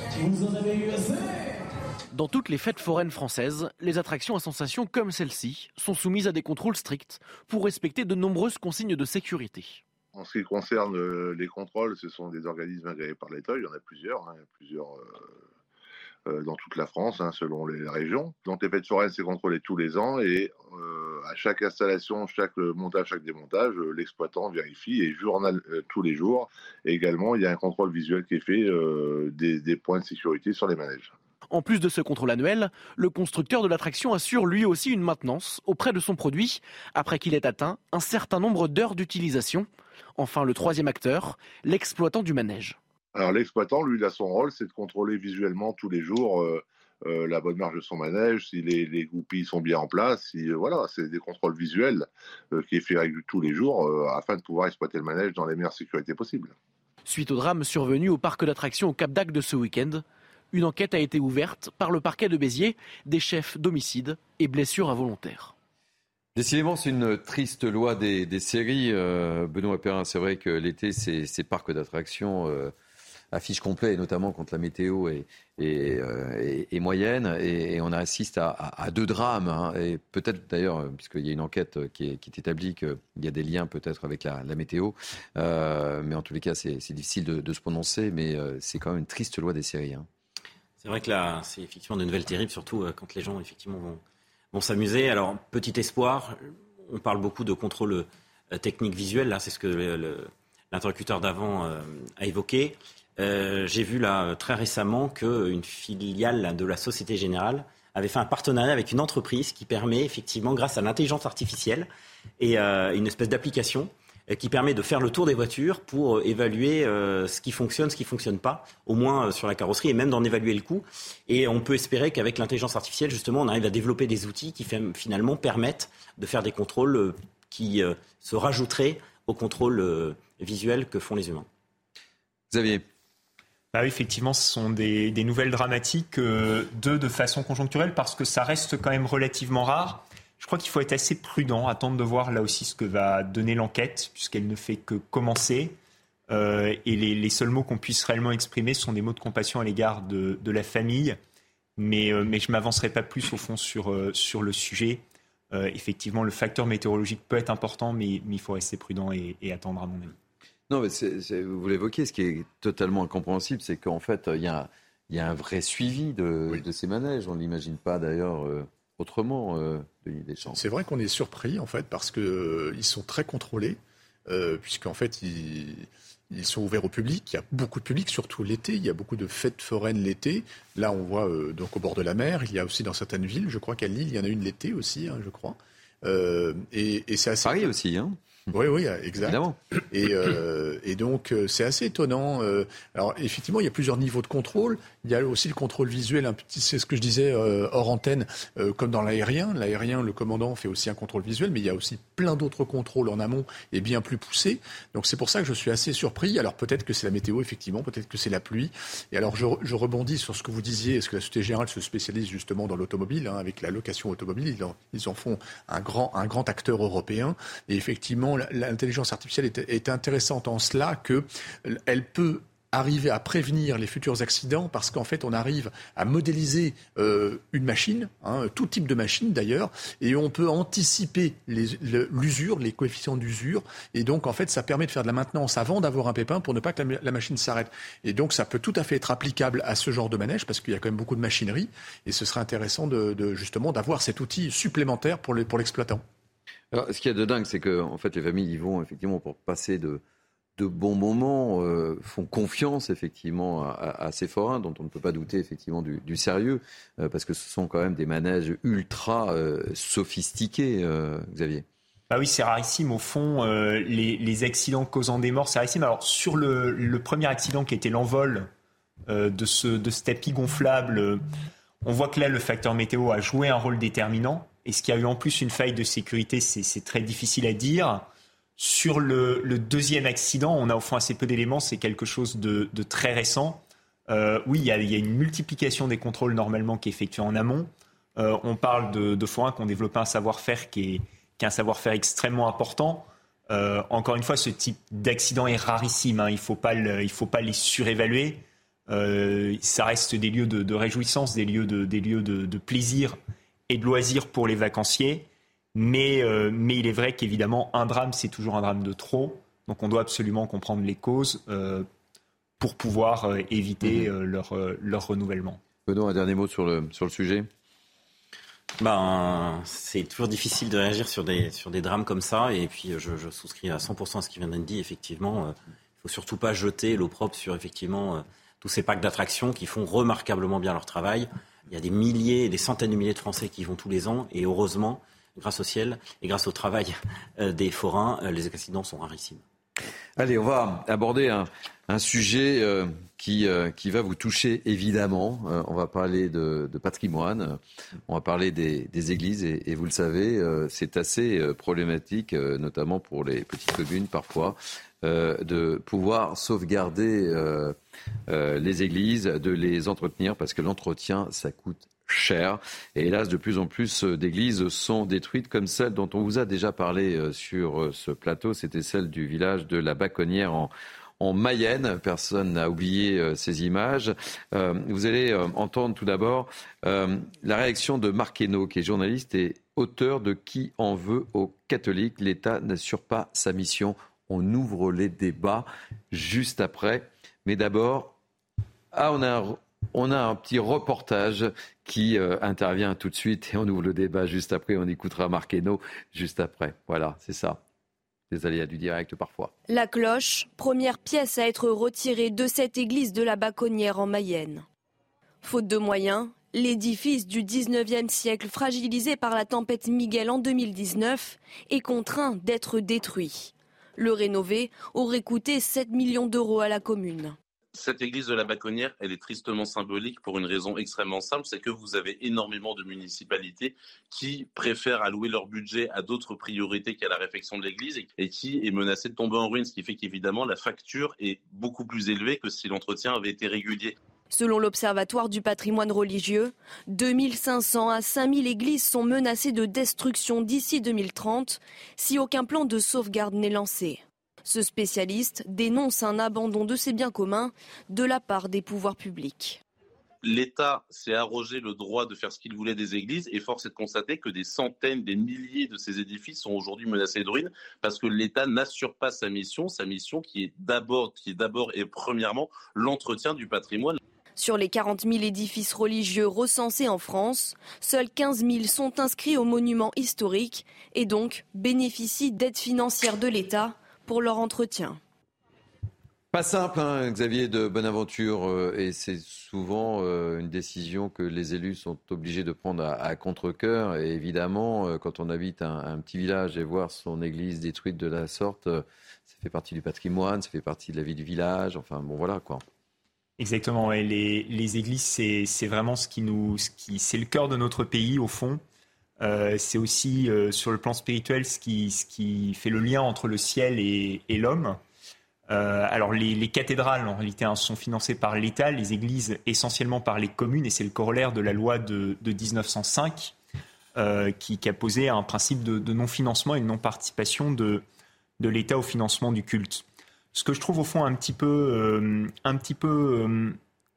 Dans toutes les fêtes foraines françaises, les attractions à sensation comme celle-ci sont soumises à des contrôles stricts pour respecter de nombreuses consignes de sécurité. En ce qui concerne euh, les contrôles, ce sont des organismes agréés par l'État. Il y en a plusieurs, hein. plusieurs euh, dans toute la France, hein, selon les régions. Donc les fêtes foraines, c'est contrôlé tous les ans et euh, à chaque installation, chaque montage, chaque démontage, euh, l'exploitant vérifie et journal tous les jours. Et également, il y a un contrôle visuel qui est fait des points de sécurité sur les manèges. En plus de ce contrôle annuel, le constructeur de l'attraction assure lui aussi une maintenance auprès de son produit après qu'il ait atteint un certain nombre d'heures d'utilisation. Enfin, le troisième acteur, l'exploitant du manège. Alors l'exploitant, lui, il a son rôle, c'est de contrôler visuellement tous les jours euh, euh, la bonne marge de son manège, si les, les goupilles sont bien en place, si euh, voilà, c'est des contrôles visuels qui est fait tous les jours afin de pouvoir exploiter le manège dans les meilleures sécurités possibles. Suite au drame survenu au parc d'attractions au Cap d'Agde de ce week-end, une enquête a été ouverte par le parquet de Béziers des chefs d'homicide et blessures involontaires. Décidément, c'est une triste loi des, séries. Benoît Perrin, c'est vrai que l'été, ces, ces parcs d'attractions affiche complet, et notamment quand la météo est, euh, moyenne. Et, on assiste à, deux drames. Hein. et peut-être d'ailleurs, puisqu'il y a une enquête qui, est, établie qu'il y a des liens peut-être avec la, météo. Euh, mais en tous les cas, c'est difficile de, se prononcer. Mais euh, c'est quand même une triste loi des séries. Hein. C'est vrai que là, c'est effectivement de nouvelles terribles, surtout quand les gens effectivement vont, s'amuser. Alors, petit espoir, on parle beaucoup de contrôle technique visuel. Là, c'est ce que l'interlocuteur d'avant a évoqué. Euh, j'ai vu là très récemment qu'une filiale de la Société Générale avait fait un partenariat avec une entreprise qui permet effectivement, grâce à l'intelligence artificielle et euh, une espèce d'application euh, qui permet de faire le tour des voitures pour évaluer ce qui fonctionne, ce qui ne fonctionne pas, au moins sur la carrosserie, et même d'en évaluer le coût. Et on peut espérer qu'avec l'intelligence artificielle, justement, on arrive à développer des outils qui finalement permettent de faire des contrôles qui se rajouteraient aux contrôles visuels que font les humains. Xavier bah effectivement, ce sont des, nouvelles dramatiques, euh, deux de façon conjoncturelle, parce que ça reste quand même relativement rare. Je crois qu'il faut être assez prudent, attendre de voir là aussi ce que va donner l'enquête, puisqu'elle ne fait que commencer. Euh, et les, seuls mots qu'on puisse réellement exprimer sont des mots de compassion à l'égard de, la famille. Mais, euh, je ne m'avancerai pas plus au fond sur, sur le sujet. effectivement, le facteur météorologique peut être important, mais, il faut rester prudent et, et attendre à mon avis. Non, mais vous l'évoquez, ce qui est totalement incompréhensible, c'est qu'en fait, il y a, un vrai suivi de, ces manèges. On ne l'imagine pas d'ailleurs euh, autrement, euh, Denis Deschamps. C'est vrai qu'on est surpris, en fait, parce qu'ils euh, sont très contrôlés, euh, puisqu'en fait, ils, sont ouverts au public. Il y a beaucoup de public, surtout l'été. Il y a beaucoup de fêtes foraines l'été. Là, on voit donc au bord de la mer. Il y a aussi dans certaines villes, je crois qu'à Lille, il y en a une l'été aussi, hein, je crois. et, et c'est assez. Paris aussi, hein oui, oui, exact. Et, euh, et donc, euh, c'est assez étonnant. Euh, alors, effectivement, il y a plusieurs niveaux de contrôle. Il y a aussi le contrôle visuel, c'est ce que je disais hors antenne, comme dans l'aérien. L'aérien, le commandant fait aussi un contrôle visuel, mais il y a aussi plein d'autres contrôles en amont et bien plus poussés. Donc, c'est pour ça que je suis assez surpris. Alors, peut-être que c'est la météo, effectivement, peut-être que c'est la pluie. Et alors, je, je, rebondis sur ce que vous disiez. Est-ce que la Société Générale se spécialise justement dans l'automobile, hein, avec la location automobile? Ils en, ils en font un grand, un grand acteur européen. Et effectivement, l'intelligence artificielle est, intéressante en cela qu'elle peut arriver à prévenir les futurs accidents parce qu'en fait, on arrive à modéliser euh, une machine, hein, tout type de machine d'ailleurs, et on peut anticiper l'usure, les, coefficients d'usure. Et donc, en fait, ça permet de faire de la maintenance avant d'avoir un pépin pour ne pas que la, machine s'arrête. Et donc, ça peut tout à fait être applicable à ce genre de manège parce qu'il y a quand même beaucoup de machinerie. Et ce serait intéressant de, justement d'avoir cet outil supplémentaire pour l'exploitant. Ce qu'il y a de dingue, c'est que en fait, les familles y vont effectivement pour passer de, de bons moments, euh, font confiance effectivement à, ces forains dont on ne peut pas douter effectivement du, sérieux, euh, parce que ce sont quand même des manèges ultra euh, sophistiqués, Xavier. Bah oui, c'est rarissime. Au fond, les, accidents causant des morts, c'est rarissime. Alors sur le, premier accident qui était l'envol de, ce, de ce tapis gonflable, on voit que là, le facteur météo a joué un rôle déterminant. Est-ce qu'il y a eu en plus une faille de sécurité C'est très difficile à dire. Sur le, deuxième accident, on a au fond assez peu d'éléments, c'est quelque chose de, très récent. Euh, oui, il y, a, une multiplication des contrôles normalement qui est effectuée en amont. Euh, on parle de, de forains qui ont développé un savoir-faire qui est, un savoir-faire extrêmement important. Euh, encore une fois, ce type d'accident est rarissime. Hein. il ne faut, pas les surévaluer. ça reste des lieux de, réjouissance, des lieux, des lieux de, plaisir et de loisirs pour les vacanciers. Mais, euh, mais il est vrai qu'évidemment, un drame, c'est toujours un drame de trop. Donc on doit absolument comprendre les causes euh, pour pouvoir euh, éviter mhm. leur, leur renouvellement. Benoît, un dernier mot sur le, sur le sujet? Ben, c'est toujours difficile de réagir sur des, sur des drames comme ça. Et puis, je, je souscris à 100% à ce qui vient d'être dit. Effectivement, il ne faut surtout pas jeter l'opprobre sur effectivement tous ces packs d'attractions qui font remarquablement bien leur travail. Il y a des milliers, des centaines de milliers de Français qui y vont tous les ans. Et heureusement, grâce au ciel et grâce au travail euh, des forains, euh, les accidents sont rarissimes. Allez, on va aborder un, sujet euh, qui, qui va vous toucher évidemment. on va parler de, patrimoine, on va parler des, églises et, vous le savez, c'est assez problématique, notamment pour les petites communes parfois, de pouvoir sauvegarder les églises, de les entretenir parce que l'entretien, ça coûte cher. Et hélas, de plus en plus d'églises sont détruites, comme celle dont on vous a déjà parlé euh, sur euh, ce plateau. C'était celle du village de la Baconnière en, Mayenne. Personne n'a oublié euh, ces images. vous allez entendre tout d'abord la réaction de Marc Hainaut, qui est journaliste et auteur de Qui en veut aux catholiques? L'État n'assure pas sa mission. On ouvre les débats juste après. Mais d'abord, ah, on a un petit reportage qui euh, intervient tout de suite et on ouvre le débat juste après. On écoutera Marc juste après. Voilà, c'est ça. Les aléas du direct parfois. La cloche, première pièce à être retirée de cette église de la Baconnière en Mayenne. Faute de moyens, l'édifice du 19e siècle fragilisé par la tempête Miguel en 2019 est contraint d'être détruit. Le rénover aurait coûté 7 millions d'euros à la commune. Cette église de la Baconnière, elle est tristement symbolique pour une raison extrêmement simple, c'est que vous avez énormément de municipalités qui préfèrent allouer leur budget à d'autres priorités qu'à la réfection de l'église et qui est menacée de tomber en ruine, ce qui fait qu'évidemment la facture est beaucoup plus élevée que si l'entretien avait été régulier. Selon l'Observatoire du patrimoine religieux, 2500 à 5000 églises sont menacées de destruction d'ici 2030 si aucun plan de sauvegarde n'est lancé. Ce spécialiste dénonce un abandon de ses biens communs de la part des pouvoirs publics. L'État s'est arrogé le droit de faire ce qu'il voulait des églises et force est de constater que des centaines, des milliers de ces édifices sont aujourd'hui menacés de ruine parce que l'État n'assure pas sa mission, sa mission qui est d'abord, qui est d'abord et premièrement l'entretien du patrimoine. Sur les 40 000 édifices religieux recensés en France, seuls 15 000 sont inscrits aux monuments historiques et donc bénéficient d'aides financières de l'État pour leur entretien. Pas simple, hein, Xavier de Bonaventure, euh, et c'est souvent euh, une décision que les élus sont obligés de prendre à, contre-coeur. Et évidemment, euh, quand on habite un, petit village et voir son église détruite de la sorte, ça fait partie du patrimoine, ça fait partie de la vie du village. Enfin, bon, voilà quoi. Exactement. Et les, les églises, c'est vraiment ce qui nous, ce qui, c'est le cœur de notre pays au fond. Euh, c'est aussi euh, sur le plan spirituel ce qui, fait le lien entre le ciel et, l'homme. Euh, alors les, cathédrales en réalité hein, sont financées par l'État, les églises essentiellement par les communes, et c'est le corollaire de la loi de, 1905 qui, a posé un principe de, non-financement et de non-participation de, l'État au financement du culte. ce que je trouve au fond un petit peu, un petit peu